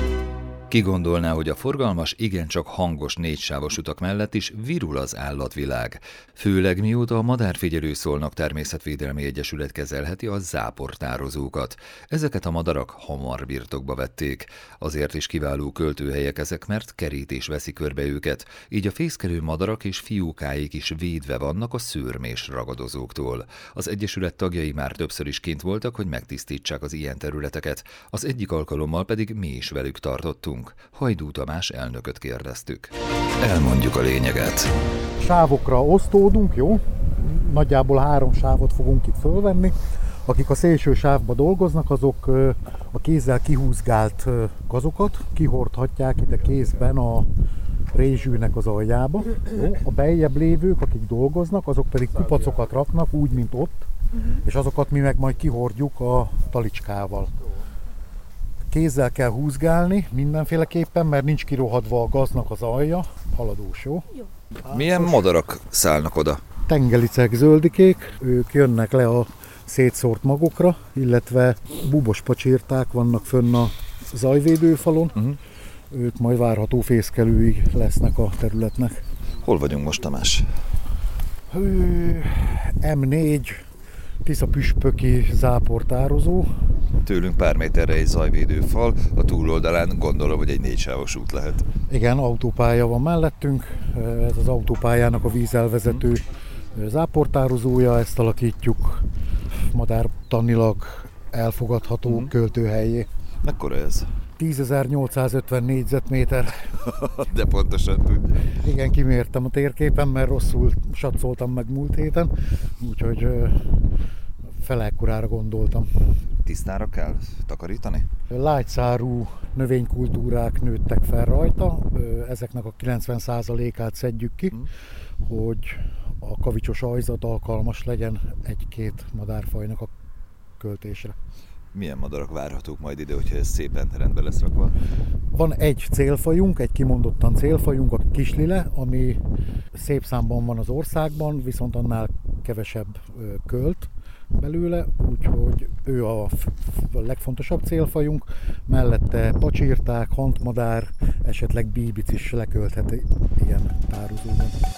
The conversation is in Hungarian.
Ki gondolná, hogy a forgalmas, igencsak hangos négysávos utak mellett is virul az állatvilág. Főleg mióta a Madárfigyelő Szolnok Természetvédelmi Egyesület kezelheti a záportározókat. Ezeket a madarak hamar birtokba vették. Azért is kiváló költőhelyek ezek, mert kerítés veszi körbe őket, így a fészkelő madarak és fiúkáik is védve vannak a szőrmés ragadozóktól. Az Egyesület tagjai már többször is kint voltak, hogy megtisztítsák az ilyen területeket, az egyik alkalommal pedig mi is velük tartottunk vagyunk. Hajdú Tamás elnököt kérdeztük. Elmondjuk a lényeget. Sávokra osztódunk, jó? Nagyjából három sávot fogunk itt fölvenni. Akik a szélső sávba dolgoznak, azok a kézzel kihúzgált gazokat kihordhatják ide kézben a rézsűnek az aljába. Jó? A beljebb lévők, akik dolgoznak, azok pedig kupacokat raknak, úgy, mint ott, és azokat mi meg majd kihordjuk a talicskával kézzel kell húzgálni mindenféleképpen, mert nincs kirohadva a gaznak az alja, haladós, jó? jó. Milyen madarak szállnak oda? Tengelicek, zöldikék, ők jönnek le a szétszórt magokra, illetve bubos pacsírták vannak fönn a zajvédőfalon. Uh-huh. Ők majd várható fészkelőig lesznek a területnek. Hol vagyunk most, Tamás? M4, Tisza püspöki záportározó. Tőlünk pár méterre egy zajvédő fal, a túloldalán gondolom, hogy egy négysávos út lehet. Igen, autópálya van mellettünk, ez az autópályának a vízelvezető záportározója, ezt alakítjuk madártanilag elfogadható uh-huh. költőhelyé. Mekkora ez? 10.850 négyzetméter. De pontosan tudja. Igen, kimértem a térképen, mert rosszul satszoltam meg múlt héten, úgyhogy felekkorára gondoltam. Tisztára kell takarítani? Lágyszárú növénykultúrák nőttek fel rajta, ezeknek a 90%-át szedjük ki, hmm. hogy a kavicsos ajzat alkalmas legyen egy-két madárfajnak a költésre milyen madarak várhatók majd ide, hogyha ez szépen rendben lesz rakva? Van egy célfajunk, egy kimondottan célfajunk, a kislile, ami szép számban van az országban, viszont annál kevesebb költ belőle, úgyhogy ő a, a legfontosabb célfajunk, mellette pacsírták, hantmadár, esetleg bíbic is lekölthet ilyen tározóban.